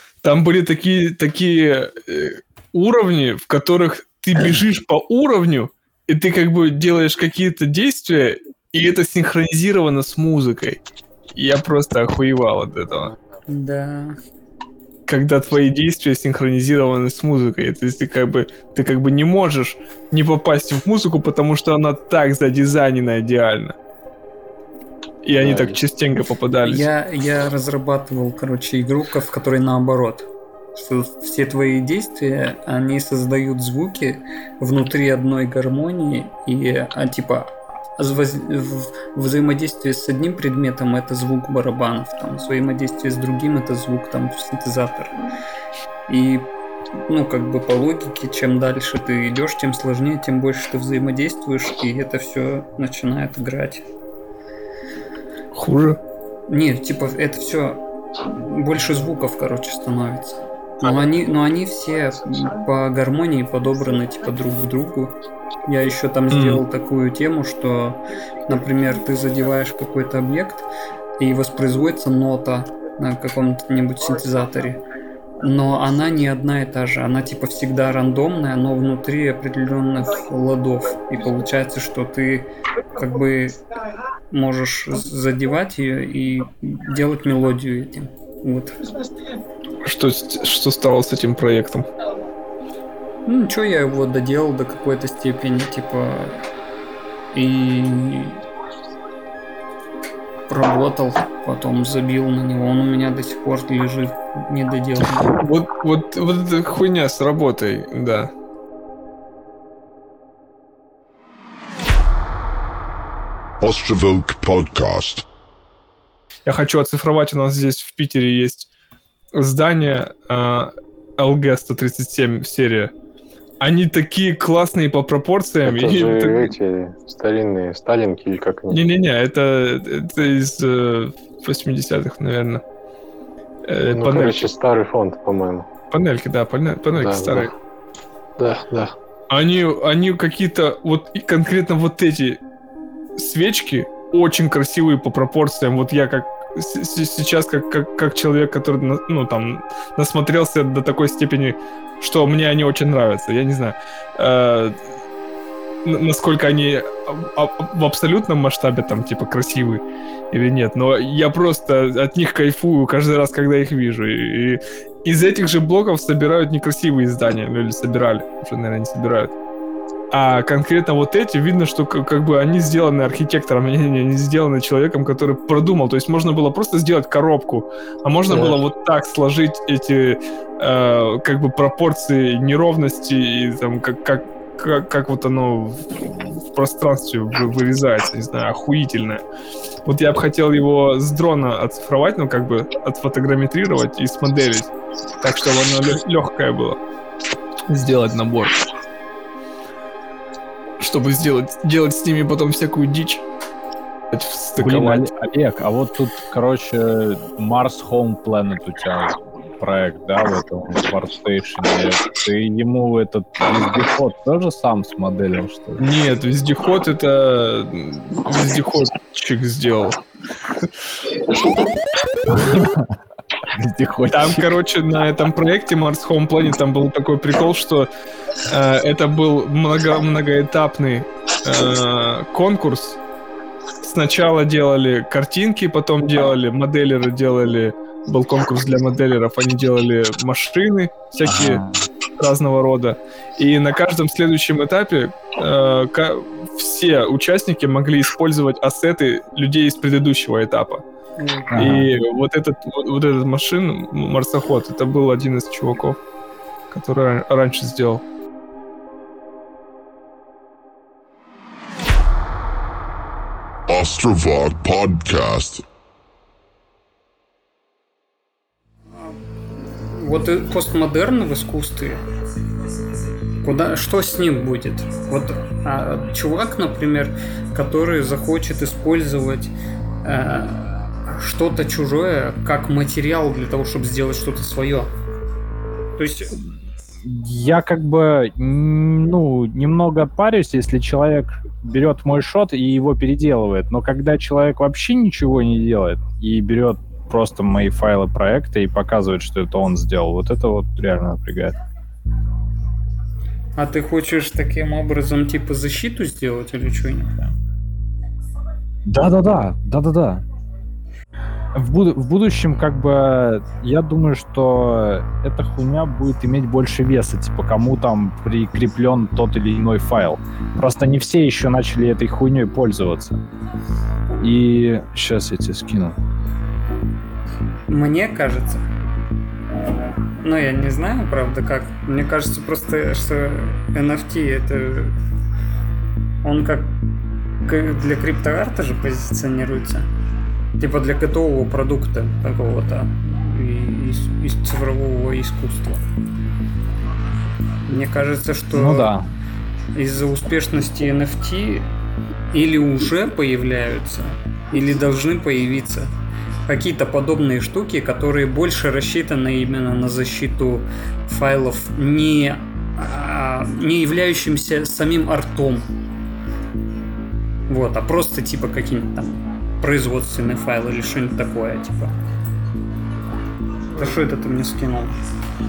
Там были такие, такие э, уровни, в которых ты бежишь по уровню, и ты как бы делаешь какие-то действия, и это синхронизировано с музыкой. Я просто охуевал от этого. Да когда твои действия синхронизированы с музыкой. То есть ты как бы, ты как бы не можешь не попасть в музыку, потому что она так задизайнена идеально. И да, они так частенько попадались. Я, я разрабатывал, короче, игру, в которой наоборот. Что все твои действия, они создают звуки внутри одной гармонии, и а, типа взаимодействие с одним предметом это звук барабанов, там, взаимодействие с другим это звук там синтезатора. И ну, как бы по логике, чем дальше ты идешь, тем сложнее, тем больше ты взаимодействуешь, и это все начинает играть. Хуже? Нет, типа, это все больше звуков, короче, становится. Но они, но они все по гармонии подобраны, типа, друг к другу. Я еще там mm. сделал такую тему, что, например, ты задеваешь какой-то объект, и воспроизводится нота на каком-нибудь синтезаторе. Но она не одна и та же. Она типа всегда рандомная, но внутри определенных ладов. И получается, что ты как бы можешь задевать ее и делать мелодию этим. Вот. Что, что стало с этим проектом? Ну, ничего, я его доделал до какой-то степени, типа, и работал, потом забил на него, он у меня до сих пор лежит недоделанный. Вот, вот, вот эта хуйня с работой, да. Островок подкаст. Я хочу оцифровать, у нас здесь в Питере есть здание uh, LG-137 серия они такие классные по пропорциям. Это же это... эти старинные Сталинки или как они? Не-не-не, это, это из э, 80-х, наверное. Э, ну, панельки. короче, старый фонд, по-моему. Панельки, да, панель, панельки да, старые. Да, да. да. Они, они какие-то, вот конкретно вот эти свечки, очень красивые по пропорциям. Вот я как сейчас как, как, как человек, который ну там насмотрелся до такой степени, что мне они очень нравятся. Я не знаю, э, насколько они а- а- в абсолютном масштабе там типа красивые или нет. Но я просто от них кайфую каждый раз, когда их вижу. И, и из этих же блоков собирают некрасивые издания, ну или собирали, уже, наверное, не собирают. А конкретно вот эти, видно, что как, бы они сделаны архитектором, они, они они сделаны человеком, который продумал. То есть можно было просто сделать коробку, а можно Да. было вот так сложить эти э, как бы пропорции неровности и там как, как, как, как вот оно в, в пространстве вы- вырезается, не знаю, охуительное. Вот я бы хотел его с дрона оцифровать, ну как бы отфотограмметрировать и смоделить, так чтобы оно легкое было. Сделать набор чтобы сделать, делать с ними потом всякую дичь. Блин. Олег, а вот тут, короче, Mars Home Planet у тебя проект, да, в этом Workstation. Ты ему этот вездеход тоже сам смоделил, что ли? Нет, вездеход это вездеходчик сделал. Там, короче, на этом проекте Mars Home Planet там был такой прикол, что э, это был много, многоэтапный э, конкурс. Сначала делали картинки, потом делали моделеры, делали был конкурс для моделеров, они делали машины всякие Ага. разного рода. И на каждом следующем этапе э, все участники могли использовать ассеты людей из предыдущего этапа. Ага. И вот этот вот, вот этот машин, марсоход, это был один из чуваков, который ра- раньше сделал. Ostrovod Podcast. Вот постмодерн в искусстве. Куда, что с ним будет? Вот а, чувак, например, который захочет использовать э, что-то чужое как материал для того, чтобы сделать что-то свое. То есть, Я как бы, ну, немного парюсь, если человек берет мой шот и его переделывает. Но когда человек вообще ничего не делает и берет просто мои файлы проекта и показывает, что это он сделал, вот это вот реально напрягает. а ты хочешь таким образом типа защиту сделать или что-нибудь? Да-да-да, да-да-да. В, буду- в будущем, как бы, я думаю, что эта хуйня будет иметь больше веса, типа, кому там прикреплен тот или иной файл. Просто не все еще начали этой хуйней пользоваться. И сейчас я тебе скину. Мне кажется, ну я не знаю, правда, как. Мне кажется просто, что NFT это он как для криптоарта же позиционируется. Типа для готового продукта какого-то из, из цифрового искусства. Мне кажется, что Ну да. из-за успешности NFT или уже появляются, или должны появиться какие-то подобные штуки, которые больше рассчитаны именно на защиту файлов, не, а, не являющимся самим артом. Вот, а просто типа какие-нибудь там производственные файлы или что-нибудь такое, типа. Да что это ты мне скинул?